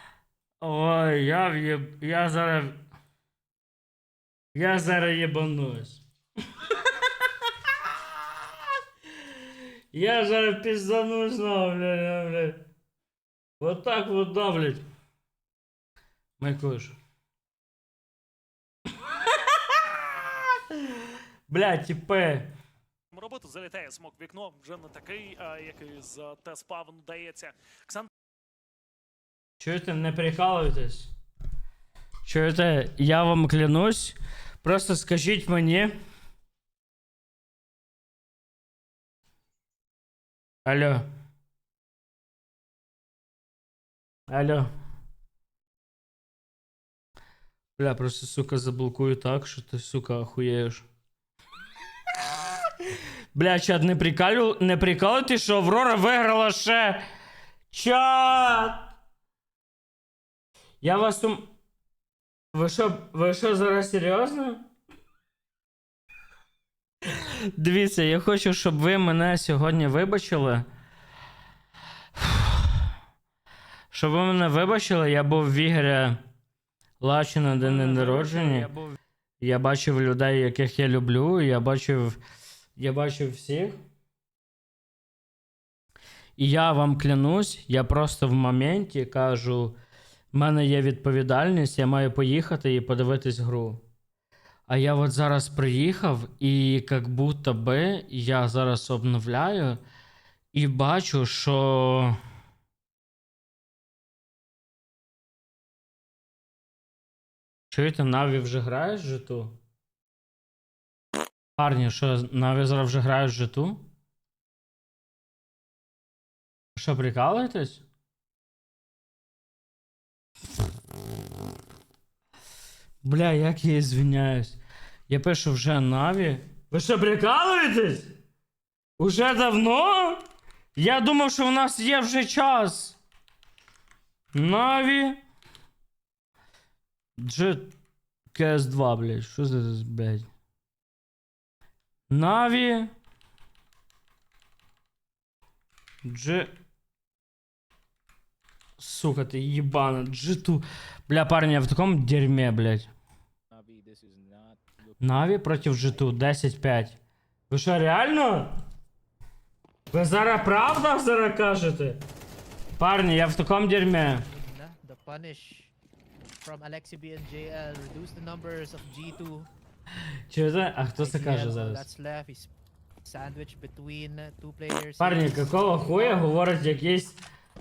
Я в'єб... Я зараз... Я зараз єбанусь. Я зараз піздану знову, блядь, блядь. Вот так вот, да, блядь. Майкуш. Блядь, типи. робити. Залітає смок вікно, вже не такий, а, який з Т-спавну дається. Ксан Чуєте, не прикалуйтесь. Чуєте, я вам клянусь. Просто скажіть мені. Алло. Алло. Бля, просто, сука, заблокую так, що ти, сука, охуєєш. Бля, чат, не прикалю... не прикалуйтесь, що Аврора виграла ще. Чат! Я вас ум... Ви що, ви що зараз серйозно? Дивіться, я хочу, щоб ви мене сьогодні вибачили. Щоб ви мене вибачили, я був в Ігоря Лачі на день народження. Я бачив людей, яких я люблю, я бачив. Я бачив всіх. І я вам клянусь, я просто в моменті кажу: в мене є відповідальність, я маю поїхати і подивитись гру. А я от зараз приїхав, і як будто би я зараз обновляю і бачу, що. Чуєте, Наві вже граєш житу? Парні, що, Наві зараз вже в житу? Що, прикалуєтесь? Бля, як я извиняюсь. Я пишу вже Наві. Ви що, прикалуєтесь? Уже давно? Я думав, що у нас є вже час. Наві. Дж... КС2, блядь. Що це, блядь? Наві. Дж... Сука, ты ебана, джиту. Бля, парни, я в таком дерьме, блядь. Наві проти джиту 10-5. Ви що, реально? Ви зараз правда зараз кажете? Парні, я в такому дерьме. na, the punish from Alexi B reduce the numbers of G2. Чи це? А хто це каже зараз? sandwich between uh, two players. Парні, какого хуя говорить якийсь.